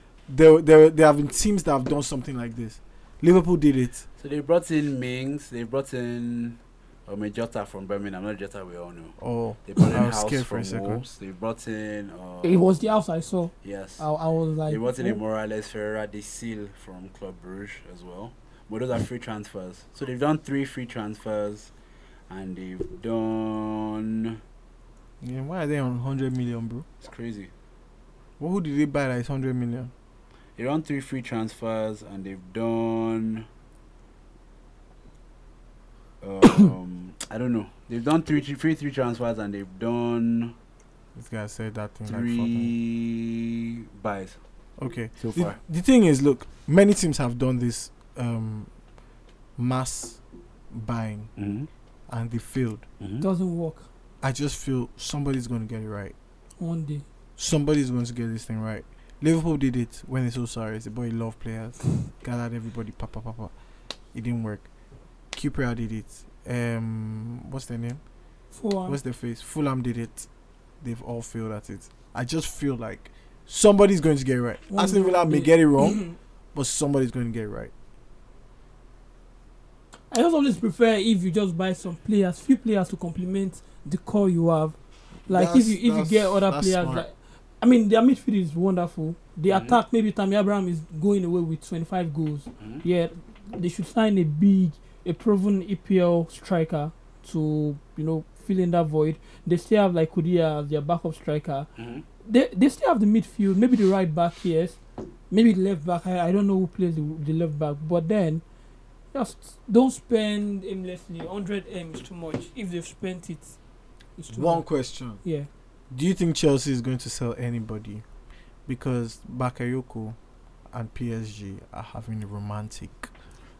there there there have been teams that have done something like this. Liverpool did it. So they brought in Mings, they brought in um, Jota from Birmingham, not Jota we all know. Oh, They brought in I was House scared for a from second. Wolves, they brought in uh, It was the house I saw. yes. I, I was like, they brought in "Oh." a Morales Ferreira de Seal from Club Brugge as well. But those are free transfers. So they've done three free transfers and they've done yeah, why are they on hundred million, bro? it's crazy. Well, who did they buy that is hundred million? They've done three free transfers and they've done um I don't know. They've done three three three transfers and they've done This guy said that thing like four times. three buys Okay. so The, far. the thing is, look, many teams have done this um, mass buying Mm-hmm. and they failed. doesn't work I just feel somebody's going to get it right. one day. Somebody's going to get this thing right. Liverpool did it when they so sorry. The boy love players, gathered everybody, papa, papa. It didn't work. QPR did it. Um, what's their name? Four. What's their face? Fulham did it. They've all failed at it. I just feel like somebody's going to get it right. One Mm-hmm. Aston Villa may day. get it wrong, but somebody's going to get it right. I just always prefer if you just buy some players, few players to complement the core you have. Like That's- if you if you that's- get other that's players, smart. Mm-hmm. like I mean, their midfield is wonderful. The Mhm. attack, maybe Tammy Abraham is going away with 25 goals. Mhm. Yeah, they should sign a big, a proven EPL striker to you know fill in that void. They still have like Kudia as their backup striker. Mhm. They they still have the midfield, maybe the right back, yes, maybe the left back. I, I don't know who plays the, the left back, but then just don't spend aimlessly. 100 m is too much. If they've spent it, it's too One much. question: Yeah, Do you think Chelsea is going to sell anybody? Because Bakayoko and PSG are having a romantic